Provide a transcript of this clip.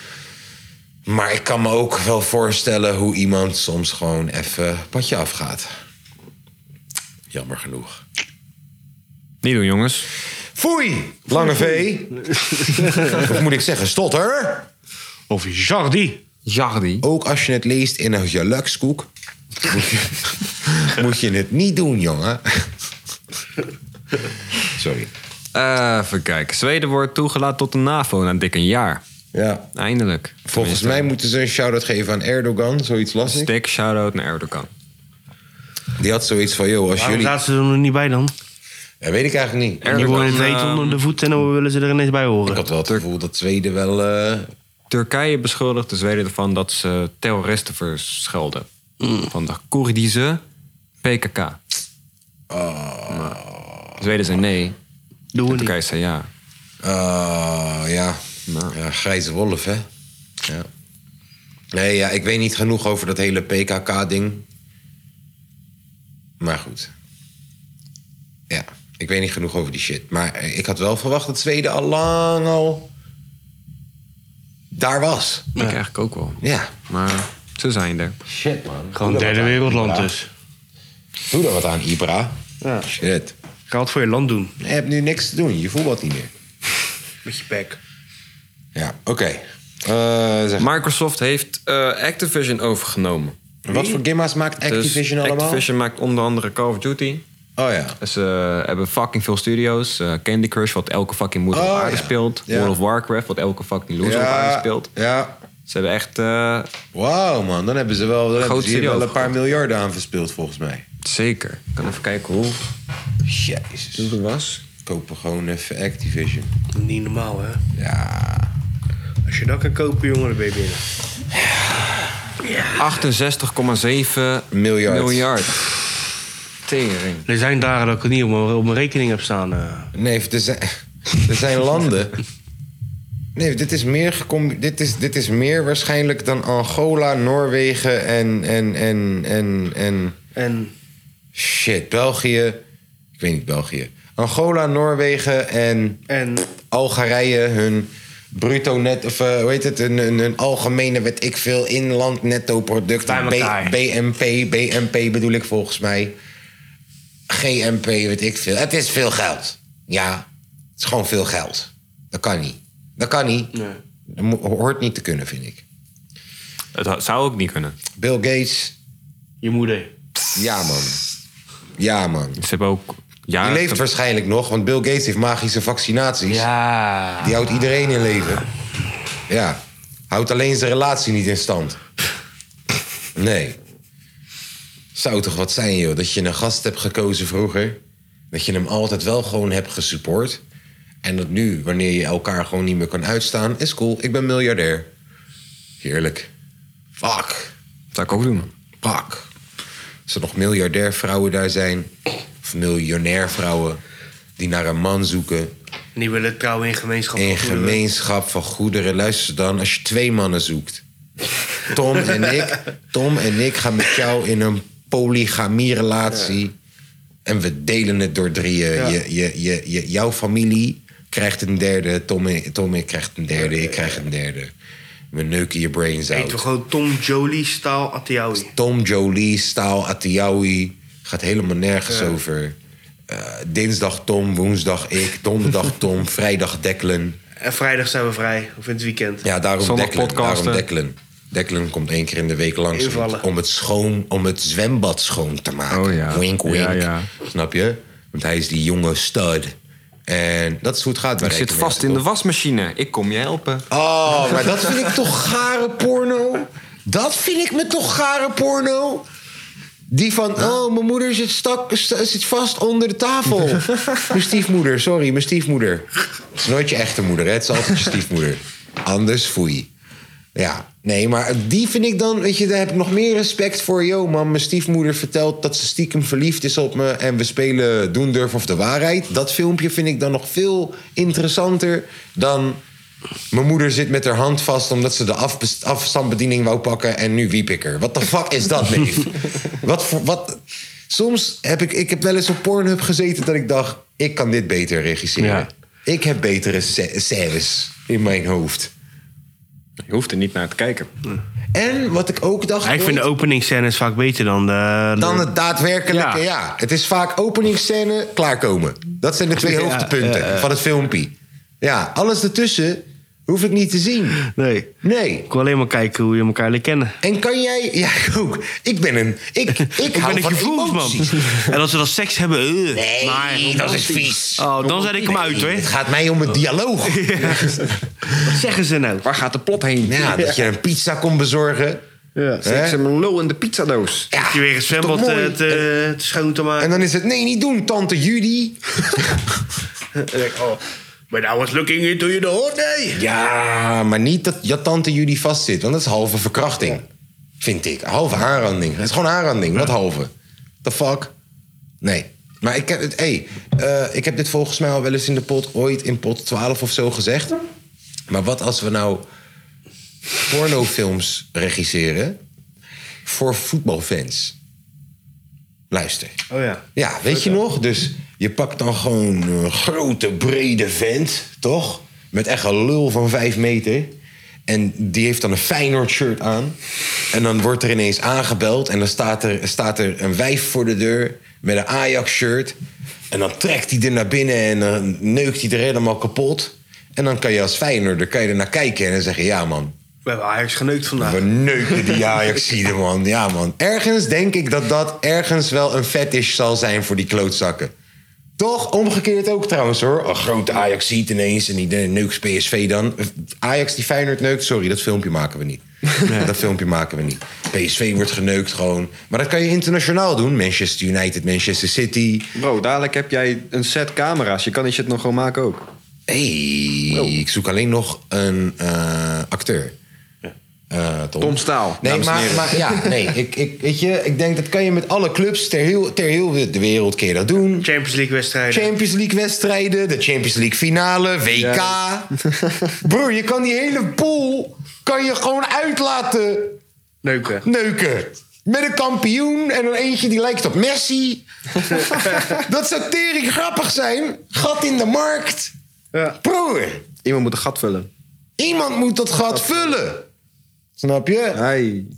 Maar ik kan me ook wel voorstellen hoe iemand soms gewoon even padje afgaat. Jammer genoeg. Niet doen, jongens. Foei, lange V. of moet ik zeggen, stotter. Of Jardi. Jardi. Ook als je het leest in een gelukskoek, moet je, moet je het niet doen, jongen. Sorry. even kijken. Zweden wordt toegelaten tot de NAVO na dik een jaar. Ja, Eindelijk. volgens mij moeten ze een shout-out geven aan Erdogan, zoiets lastig. Stick, shout-out naar Erdogan. Die had zoiets van, joh, als Waarom jullie... laten ze er nog niet bij dan? Ja, weet ik eigenlijk niet. Die Erdogan, worden het heet eh, onder de voet en dan willen ze er ineens bij Ik horen. had wel het gevoel dat Zweden wel... eh, Turkije beschuldigt de Zweden ervan dat ze terroristen verschelden. Mm. Van de Koerdische PKK. Oh. Maar de Zweden zei nee. Doen we De niet. Turkije zei ja. Ah, ja. Nou. ja. Grijze wolf, hè? Ja. Nee, ja, ik weet niet genoeg over dat hele PKK-ding. Maar goed. Ja, ik weet niet genoeg over die shit. Maar eh, ik had wel verwacht dat Zweden al lang al... daar was. Ik eigenlijk ook wel. Ja. Maar ze zijn er. Shit, man. Gewoon derde wereldland dus. Doe er wat aan, Ibra. Ja. Shit. Ga het voor je land doen. Je hebt nu niks te doen. Je voelt wat niet meer. Met je bek. Ja, oké. Eh, zeg, Microsoft heeft eh, Activision overgenomen. wat voor gimma's maakt Dus Activision allemaal? Activision maakt onder andere Call of Duty. Eh, Oh ja. Ze hebben fucking veel studio's. Eh, Candy Crush, wat elke fucking moeder Oh, op aarde ja. speelt. Ja. World of Warcraft, wat elke fucking loser op aarde speelt. Ja. Ze hebben echt eh, Wauw, man. Dan hebben ze wel, dan hebben ze hier studio wel een overgekocht. paar miljarden aan verspild, volgens mij. Zeker. Ik kan even kijken hoe Jezus. het was. Kopen gewoon even Activision. Niet normaal, hè? Ja. Als je dat kan kopen, jongen, dan ben je binnen. 68,7 Miljard. miljard. Tering. Er zijn dagen dat ik het niet op mijn, op mijn rekening heb staan. eh. Nee, er zijn, er zijn landen. Nee, dit is, meer gecom- dit, is, dit is meer waarschijnlijk dan Angola, Noorwegen en. en, en, en, en En shit, België. Ik weet niet, België. Angola, Noorwegen en. En? Algerije, hun bruto net. of eh, hoe heet het? Hun, hun, hun algemene, weet ik veel, inland netto product. Bij elkaar. BNP, BNP bedoel ik volgens mij. GMP, weet ik veel. Het is veel geld. Ja, het is gewoon veel geld. Dat kan niet. Dat kan niet. Nee. Dat mo- hoort niet te kunnen, vind ik. Het had- zou ook niet kunnen. Bill Gates, je moeder. ja man. Ja man. Ze hebben ook... Ja, Die leeft waarschijnlijk nog, want Bill Gates heeft magische vaccinaties. Ja. Die houdt iedereen in leven. Ja. Houdt alleen zijn relatie niet in stand. Nee. Zou toch wat zijn, joh, dat je een gast hebt gekozen vroeger. Dat je hem altijd wel gewoon hebt gesupport. En dat nu, wanneer je elkaar gewoon niet meer kan uitstaan, is cool, ik ben miljardair. Heerlijk. Fuck. zou ik ook doen. man. Pak. Als er nog miljardair vrouwen daar zijn, of miljonair vrouwen die naar een man zoeken, En die willen trouwen in gemeenschap. in van goederen. gemeenschap van goederen. Luister dan, als je twee mannen zoekt. Tom en ik, Tom en ik gaan met jou in een polygamie-relatie. En we delen het door drieën. Je, je, je, je, jouw familie, krijgt een derde. Tommy, Tommy krijgt een derde. Ik krijg een derde. We neuken je brains Eten we out. gewoon Tom Jolie staal Atiawi. Tom Jolie, Staal, Atiawi. Gaat helemaal nergens over. Eh, dinsdag Tom, woensdag ik, donderdag Tom, vrijdag Declan. En vrijdag zijn we vrij, of in het weekend. Ja, daarom Zondag Declan. podcasten. Daarom Declan. Declan komt één keer in de week langs om het, Invallen. om het schoon, om het zwembad schoon te maken. Oh ja. Wink, wink. Ja, ja. Snap je? Want hij is die jonge stud. En dat is hoe het gaat. bij Ik zit Rijkenwerk, vast in de toch? wasmachine. Ik kom je helpen. Oh, maar dat vind ik toch gare porno? Dat vind ik me toch gare porno? Die van, oh, mijn moeder zit, stak, st- zit vast onder de tafel. mijn stiefmoeder, sorry, mijn stiefmoeder. Het is nooit je echte moeder, hè? het is altijd je stiefmoeder. Anders foei. Ja, nee, maar die vind ik dan, weet je, daar heb ik nog meer respect voor. Yo, man, mijn stiefmoeder vertelt dat ze stiekem verliefd is op me en we spelen Doen Durf of de Waarheid. Dat filmpje vind ik dan nog veel interessanter dan. Mijn moeder zit met haar hand vast omdat ze de afbes- afstandsbediening wou pakken en nu wiep ik er. Wat de fuck is dat, neef? wat voor, wat... Soms heb ik, ik heb wel eens op Pornhub gezeten dat ik dacht, ik kan dit beter regisseren. Ja. Ik heb betere sce- scènes in mijn hoofd. Je hoeft er niet naar te kijken. En wat ik ook dacht. Ja, ik vind de ooit, openingsscènes vaak beter dan de... dan het daadwerkelijke, ja. Ja. Het is vaak openingsscène, klaarkomen. Dat zijn de twee Ja, hoogtepunten van het filmpje. Ja, alles ertussen hoef ik niet te zien. Nee. Nee. Ik wil alleen maar kijken hoe je elkaar leert kennen. En kan jij... Ja, ik ook. Ik ben een... Ik, ik, hou een van gevoelsman. emoties. En als ze dan seks hebben... eh, Nee, maar- dat is vies. Oh, dan zet ik hem uit, Het hoor. gaat mij om het dialoog. Wat zeggen ze nou? Waar gaat de plot heen? Ja, dat je een pizza kon bezorgen. Ja. Seks Hè? en lul in de pizzadoos. Ja, Dat je weer een is toch zwembad mooi? eh, te, te schoon te maken. En dan is het, nee, niet doen, tante Judy. Maar nou was looking into the hot day. Ja, maar niet dat je tante jullie vastzit. Want dat is halve verkrachting. Vind ik. Halve aanranding. Het is gewoon aanranding, wat halve. The fuck? Nee. Maar ik heb, het, hey, eh, ik heb dit volgens mij al wel eens in de pot... ooit in pot 12 of zo gezegd. Maar wat als we nou pornofilms regisseren... voor voetbalfans? Luister. Oh ja. Ja, weet je nog? Dus je pakt dan gewoon een grote, brede vent, toch? Met echt een lul van vijf meter. En die heeft dan een Feyenoord shirt aan. En dan wordt er ineens aangebeld. En dan staat er, staat er een wijf voor de deur met een Ajax shirt. En dan trekt hij er naar binnen en dan neukt hij er helemaal kapot. En dan kan je als Feyenoorder kan je er naar kijken en dan zeggen... Ja man, We hebben Ajax geneukt vandaag. we neuken die Ajaxide, man. Ja, man. Ergens denk ik dat dat ergens wel een fetish zal zijn voor die klootzakken. Toch? Omgekeerd ook trouwens, hoor. Een grote Ajax ziet ineens en die neukt PSV dan. Ajax die Feyenoord neukt, sorry, dat filmpje maken we niet. Dat filmpje maken we niet. PSV wordt geneukt gewoon. Maar dat kan je internationaal doen. Manchester United, Manchester City. Bro, dadelijk heb jij een set camera's. Je kan die shit nog gewoon maken ook. hey, Oh. ik zoek alleen nog een eh, acteur. Eh, Tom Staal, Nee, dames en maar, heren. maar ja, nee. Ik, ik, weet je, ik denk dat kan je met alle clubs ter heel, ter heel de wereld keer dat doen. Champions League wedstrijden. Champions League wedstrijden, de Champions League finale, WK. Broer, je kan die hele pool kan je gewoon uit laten Neuken. neuken. Met een kampioen en dan eentje die lijkt op Messi. dat zou tering grappig zijn. Gat in de markt. Broer, Iemand moet een gat vullen. Iemand moet dat gat vullen. Snap je? Hey.